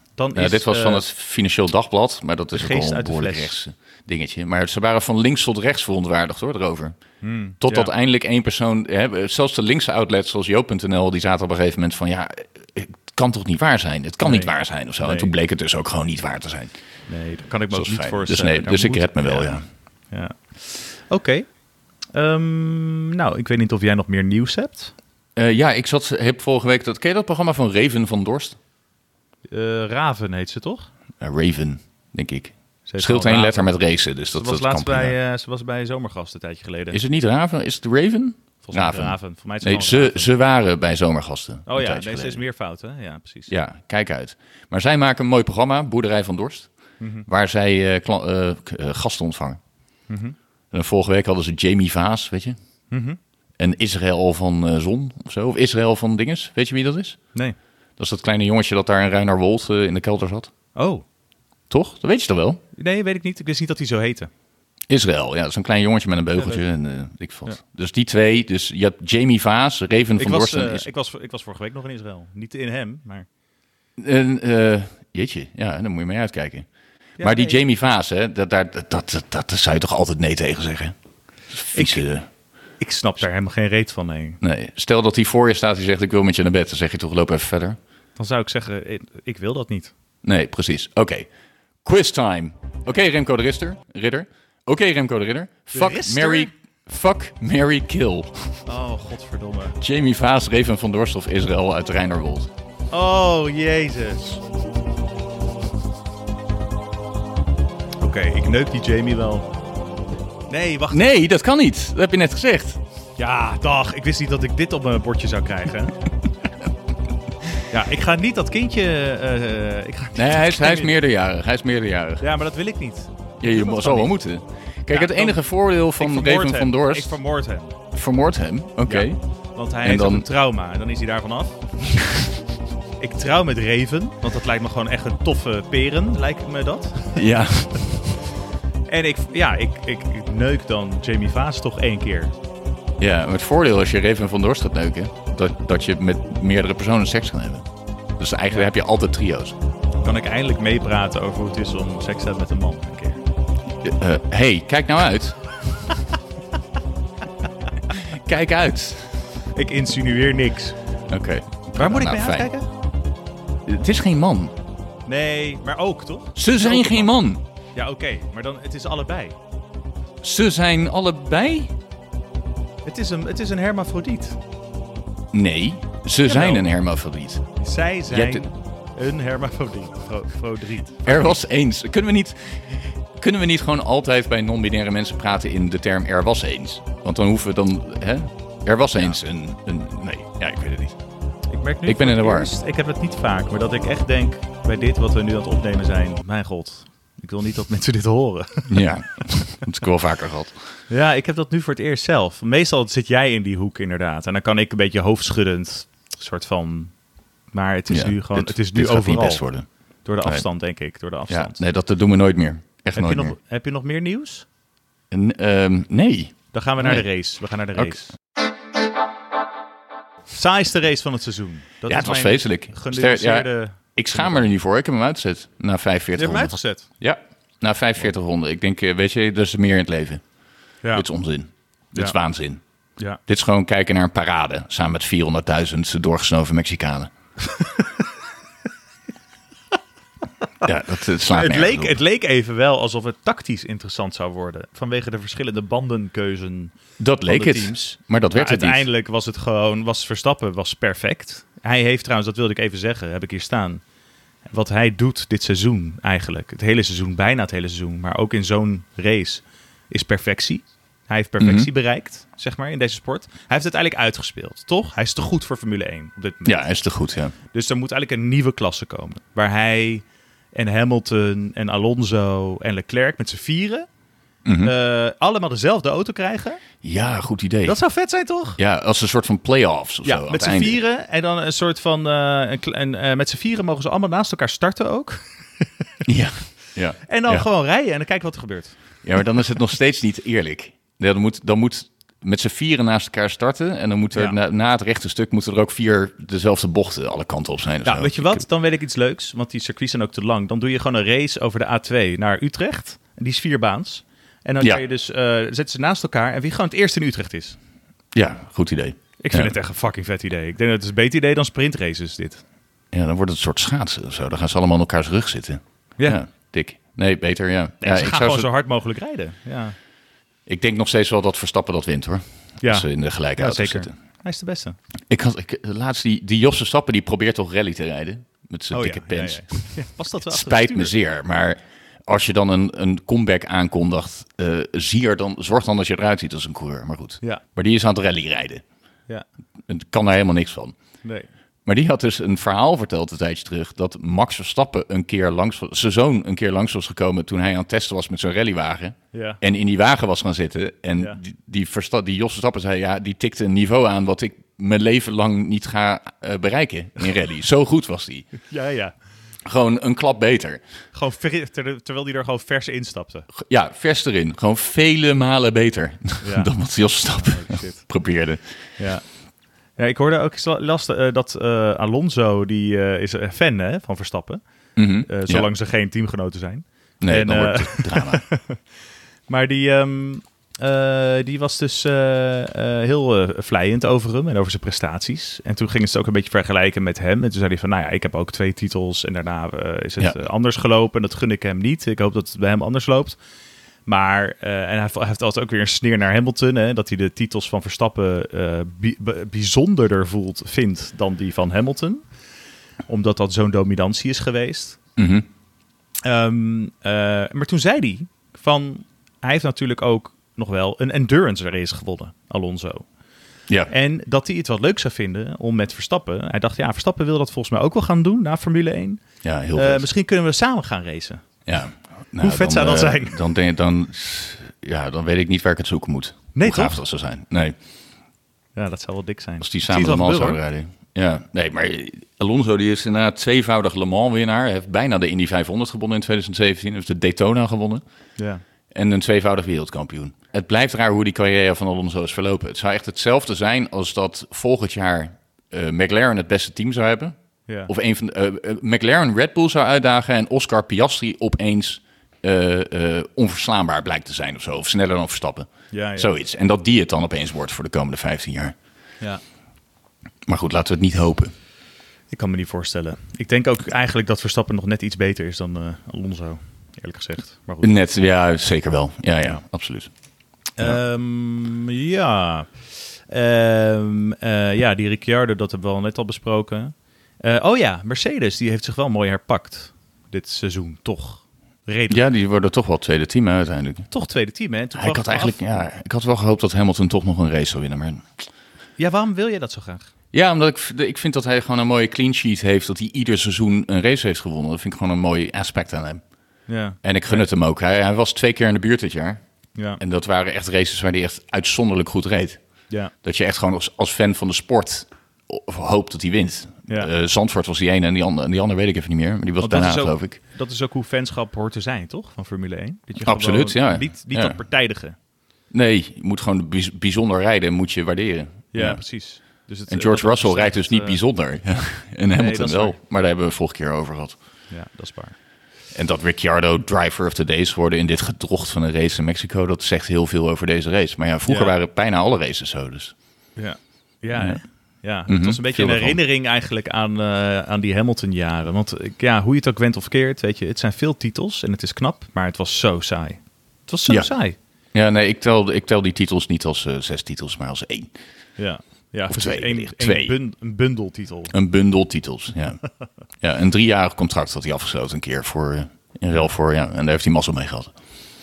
Dan Ja, is, dit was eh, van het Financieel Dagblad, maar dat is ook geest al een uit de behoorlijk fles. rechts eh, dingetje. Maar ze waren van links tot rechts verontwaardigd hoor, erover. Totdat Hmm, ja. eindelijk één persoon, hè, zelfs de linkse outlets zoals Joop.nl, die zaten op een gegeven moment van ja, eh, het kan toch niet waar zijn? Het kan Nee. niet waar zijn of zo. Nee. En toen bleek het dus ook gewoon niet waar te zijn. Nee, dat kan ik me Dat ook is niet fijn. Dus voorstellen. nee, Daar dus ik moet- red me wel, ja. ja. Oké. Ehm, nou, ik weet niet of jij nog meer nieuws hebt. Eh, ja, ik zat, heb vorige week dat, ken je dat programma van Raven van Dorst? Eh, Raven heet ze toch? Eh, Raven, denk ik. Ze heet Scheelt gewoon één Raven. letter met racen, dus dat, Ze dat was kan laatst bij, prima. eh, ze was bij Zomergast een tijdje geleden. Is het niet Raven? Is het Raven? Volgens mij Raven. Voor mij is het Nee, gewoon ze, Raven. ze waren bij zomergasten. Oh een ja, tijdje nee, steeds geleden. meer fouten. Ja, precies. Ja, kijk uit. Maar zij maken een mooi programma, Boerderij van Dorst, Mhm. waar zij eh, kla- eh, k- eh, gasten ontvangen. Mhm. En vorige week hadden ze Jamie Vaas, weet je? En Israël van eh, Zon of zo, of Israël van Dinges. Weet je wie dat is? Nee. Dat is dat kleine jongetje dat daar in Ruinarwold eh, in de kelder zat. Oh, Toch? Dat weet je toch wel? nee, weet ik niet. Ik wist niet dat hij zo heette. Israël, ja, dat is een klein jongetje met een beugeltje en eh, ik vond. Dus die twee, dus je hebt Jamie Vaas, Raven Ik van was, Dorst en eh, is- ik, was, ik was vorige week nog in Israël. Niet in hem, maar... En, eh, jeetje, ja, daar moet je mee uitkijken. maar die nee. Jamie Vaas, hè, dat, daar- dat, dat, dat, dat zou je toch altijd nee tegen zeggen? Vieze, Ik snap daar helemaal geen reet van, nee. nee. Stel dat hij voor je staat en zegt, ik wil met je naar bed. Dan zeg je toch, loop even verder. Dan zou ik zeggen, ik, ik wil dat niet. Nee, precies. Oké. Quiz time. Oké, Remco de Rister, Ridder. Oké, Remco de Ridder. Fuck, Rister? Mary... Fuck, Mary, kill. Oh, godverdomme. Jamie Vaas, Reven van Dorst of Israël uit Reinerwold. Oh, jezus. Oké, ik neuk die Jamie wel. Nee, wacht. Nee, dat kan niet. Dat heb je net gezegd. Ja, dag. Ik wist niet dat ik dit op mijn bordje zou krijgen. ja, ik ga niet dat kindje... eh, ik ga niet Nee, dat hij is, hij is kindje- meerderjarig. Hij is meerderjarig. Ja, maar dat wil ik niet. Ja, je mo- zou wel moeten. Kijk, Ja, het enige dan- voordeel van ik vermoord Reven hem. van Dorst... Ik vermoord hem. vermoord hem. Oké. Ja, want hij En heeft ook dan- een trauma en dan is hij daarvan af. ik trouw met Reven, want dat lijkt me gewoon echt een toffe peren, lijkt me dat. Ja. En ik, ja, ik, ik, ik neuk dan Jamie Vaas toch één keer. ja, maar het voordeel als je Reven van Dorst gaat neuken... Dat, dat je met meerdere personen seks kan hebben. Dus eigenlijk heb je altijd trio's. Kan ik eindelijk meepraten over hoe het is om seks te hebben met een man een keer. Eh, eh, hey, kijk nou uit. kijk uit. Ik insinueer niks. Oké. Waar moet ik Nou, mee fijn. uitkijken? Het is geen man. Nee, maar ook toch? Ze zijn Oh. geen man. Ja, oké, maar dan het is allebei. Ze zijn allebei? Het is een, het is een hermafrodiet. Nee, ze zijn een hermafrodiet. Zij hebt zijn het- een hermafrodiet. Fro- Frodriet. Er was eens. Kunnen we niet, kunnen we niet gewoon altijd bij non-binaire mensen praten in de term er was eens? Want dan hoeven we dan. Hè? Er was eens een, een. Nee, ja, ik weet het niet. Ik merk nu Ik ben voor in de het war. eerst, Ik heb het niet vaak, maar dat ik echt denk bij dit wat we nu aan het opnemen zijn. Mijn god, ik wil niet dat mensen dit horen. Ja, dat is wel vaker gehad. ja, ik heb dat nu voor het eerst zelf. Meestal zit jij in die hoek inderdaad. En dan kan ik een beetje hoofdschuddend, soort van... Maar het is Ja, nu gewoon, dit- het is dit nu gaat niet overal. best worden. Door de Nee. afstand, denk ik. Door de Ja, afstand. nee, dat eh, doen we nooit meer. Echt heb, nooit je nog, meer. heb je nog meer nieuws? En, ehm, nee. Dan gaan we naar Nee. de race. We gaan naar de Oké. race. Saaiste race van het seizoen. Dat ja, is het was mijn vreselijk. Ster- Genuanceerde... ja, ik schaam me er niet voor. Ik heb hem uitgezet. Na 45 Je hebt hem ronden. uitgezet. Ja, na 45 ronden. Ik denk, eh, weet je, dat is meer in het leven. Ja. Dit is onzin. Dit is Ja. waanzin. ja. Dit is gewoon kijken naar een parade. Samen met 400.000 doorgesnoven Mexicanen. ja, dat, dat slaat Het nergens leek, op. het leek even wel alsof het tactisch interessant zou worden. Vanwege de verschillende bandenkeuzen. dat leek de het. teams. Maar dat werd Maar het niet. uiteindelijk was het gewoon, was Verstappen was perfect. Hij heeft trouwens, dat wilde ik even zeggen, heb ik hier staan. Wat hij doet dit seizoen eigenlijk. Het hele seizoen, bijna het hele seizoen. Maar ook in zo'n race is perfectie. Hij heeft perfectie Mhm. bereikt, zeg maar, in deze sport. Hij heeft het eigenlijk uitgespeeld, toch? Hij is te goed voor Formule 1 op dit moment. Ja, is te goed. Ja. Dus er moet eigenlijk een nieuwe klasse komen. Waar hij en Hamilton en Alonso en Leclerc met z'n vieren Mhm. eh, allemaal dezelfde auto krijgen. Ja, goed idee. Dat zou vet zijn, toch? Ja, als een soort van play-offs of Ja, zo. aan met het z'n einde. vieren en dan een soort van. eh, een, kle- een, eh, met z'n vieren mogen ze allemaal naast elkaar starten ook. Ja. Ja. En dan ja. gewoon rijden en dan kijken wat er gebeurt. Ja, maar dan is het nog steeds niet eerlijk. Ja, Dan moet, dan moet met z'n vieren naast elkaar starten. En dan moeten er Ja. na, na het rechte stuk moeten er ook vier dezelfde bochten alle kanten op zijn. of Ja, zo. weet je wat? Dan weet ik iets leuks, want die circuits zijn ook te lang. Dan doe je gewoon een race over de A2 naar Utrecht. En die is vierbaans. En dan Ja. kan je dus, eh, zetten ze naast elkaar en wie gewoon het eerste in Utrecht is. Ja, goed idee. Ik vind Ja. het echt een fucking vet idee. Ik denk dat het een beter idee dan sprintraces dit. Ja, dan wordt het een soort schaatsen of zo. Dan gaan ze allemaal in elkaars rug zitten. Ja, dik. Nee, beter, ja. ja En ze ik, gaan zou gewoon ze- zo hard mogelijk rijden. Ja, ik denk nog steeds wel dat Verstappen dat wint, hoor. ja. Als ze in de gelijke ja auto zeker. zitten. Hij is de beste. Ik had ik, laatst die, die Jos Verstappen, die probeert toch rally te rijden? Met zijn dikke Oh ja, pens. ja, ja. Ja, Past dat wel achter Spijt het me stuur? zeer, maar als je dan een, een comeback aankondigt, eh zie er dan, zorg dan dat je eruit ziet als een coureur. Maar goed. Ja. Maar die is aan het rally rijden. Ja, Het kan daar helemaal niks van. nee. Maar die had dus een verhaal verteld een tijdje terug dat Max Verstappen een keer langs, was- zijn zoon een keer langs was gekomen toen hij aan het testen was met zijn rallywagen. Ja. En in die wagen was gaan zitten. En Ja. die, die, Versta- die Jos Verstappen zei, ja, die tikte een niveau aan wat ik mijn leven lang niet ga eh, bereiken in rally. Zo goed was die. Ja, ja. Gewoon een klap beter. Gewoon ver- ter- terwijl die er gewoon vers instapte. Ja, vers erin. Gewoon vele malen beter Ja. dan wat Jos Verstappen shit. probeerde. Ja. Ja, ik hoorde ook, ik las eh, dat eh, Alonso, die eh, is een fan hè, van Verstappen. Eh, zolang ze geen teamgenoten zijn. Nee, En, dan eh, wordt het drama. Maar die, ehm, eh, die was dus eh, eh, heel eh, vlijend over hem en over zijn prestaties. En toen gingen ze het ook een beetje vergelijken met hem. En toen zei hij van, nou ja, ik heb ook twee titels en daarna eh, is het Ja. eh, anders gelopen. En dat gun ik hem niet. Ik hoop dat het bij hem anders loopt. Maar, eh, en hij, hij heeft altijd ook weer een sneer naar Hamilton. Hè, dat hij de titels van Verstappen eh, bi- b- bijzonderder voelt, vindt dan die van Hamilton. Omdat dat zo'n dominantie is geweest. Mhm. Ehm, eh, maar toen zei hij van, hij heeft natuurlijk ook nog wel een endurance race gewonnen, Alonso. Ja. En dat hij het wat leuk zou vinden om met Verstappen. Hij dacht, ja, Verstappen wil dat volgens mij ook wel gaan doen na Formule 1. ja, heel Eh, vet. misschien kunnen we samen gaan racen. ja. Nou, vet zou dat eh, zijn? Dan, denk, ik- dan, ja, dan weet ik niet waar ik het zoeken moet. Nee, Hoe gaaf toch? dat zou zijn. Nee, Ja, dat zou wel dik zijn. als die Ik samen Le zie het wel Mans zouden gebeuren, rijden. Ja, nee, maar Alonso die is inderdaad tweevoudig Le Mans winnaar. Heeft bijna de Indy 500 gewonnen in 2017. Heeft de Daytona gewonnen. hoor. Ja. En een tweevoudig wereldkampioen. Het blijft raar hoe die carrière van Alonso is verlopen. Het zou echt hetzelfde zijn als dat volgend jaar eh, McLaren het beste team zou hebben. Ja. Of een van de, eh, eh, McLaren Red Bull zou uitdagen en Oscar Piastri opeens eh, eh, onverslaanbaar blijkt te zijn of zo. Of sneller dan Verstappen. Ja, ja. Zoiets. En dat die het dan opeens wordt voor de komende 15 jaar. ja. Maar goed, laten we het niet hopen. Ik kan me niet voorstellen. Ik denk ook eigenlijk dat Verstappen nog net iets beter is dan eh, Alonso, eerlijk gezegd. Maar goed. Net, ja, zeker wel. Ja, ja, absoluut. Ehm, ja. Ehm, eh, ja, die Ricciardo, dat hebben we al net al besproken. Eh, oh ja, Mercedes, die heeft zich wel mooi herpakt dit seizoen, toch? Redelijk. Ja, die worden toch wel het tweede team hè, uiteindelijk. Toch tweede team, hè? Toen Ik had kwam het af. eigenlijk ja, ik had wel gehoopt dat Hamilton toch nog een race zou winnen. Maar Ja, waarom wil jij dat zo graag? Ja, omdat ik, v- ik vind dat hij gewoon een mooie clean sheet heeft. Dat hij ieder seizoen een race heeft gewonnen. Dat vind ik gewoon een mooi aspect aan hem. Ja, En ik gun het hem ook. Hij, hij was twee keer in de buurt dit jaar. ja, En dat waren echt races waar hij echt uitzonderlijk goed reed. ja. Dat je echt gewoon als, als fan van de sport o- hoopt dat hij wint. Ja. Eh, Zandvoort was die ene en die andere. En die andere weet ik even niet meer. Maar die was Want daarna, is ook, geloof ik. dat is ook hoe fanschap hoort te zijn, toch? Van Formule 1. Dat je Absoluut, gewoon ja. Niet, niet Ja. dat partijdige. Nee, je moet gewoon bijz- bijzonder rijden. Moet je waarderen. Ja, precies. Dus het, En dat George Russell opzicht, rijdt dus niet eh, bijzonder. en Hamilton dat is wel. waar. Maar daar hebben we vorige keer over gehad. Ja, dat is waar. En dat Ricciardo driver of the day is geworden in dit gedrocht van een race in Mexico, dat zegt heel veel over deze race. Maar ja, vroeger Ja. waren bijna alle races zo. Dus Ja, ja, hè? ja. Mhm, het was een beetje een veel ervan. herinnering eigenlijk aan, eh, aan die Hamilton-jaren. Want ik- ja, hoe je het ook went of keert, weet je, het zijn veel titels en het is knap, maar het was zo saai. Het was zo Ja. saai. ja, nee, ik tel, ik tel die titels niet als eh, zes titels, maar als één. Ja, ja precies. twee, Eén- wellicht. één Twee. bun- een bundeltitel. Een bundel titels. Ja, ja een driejarig contract had hij afgesloten een keer voor, eh, in ruil voor, ja, en daar heeft hij mazzel mee gehad.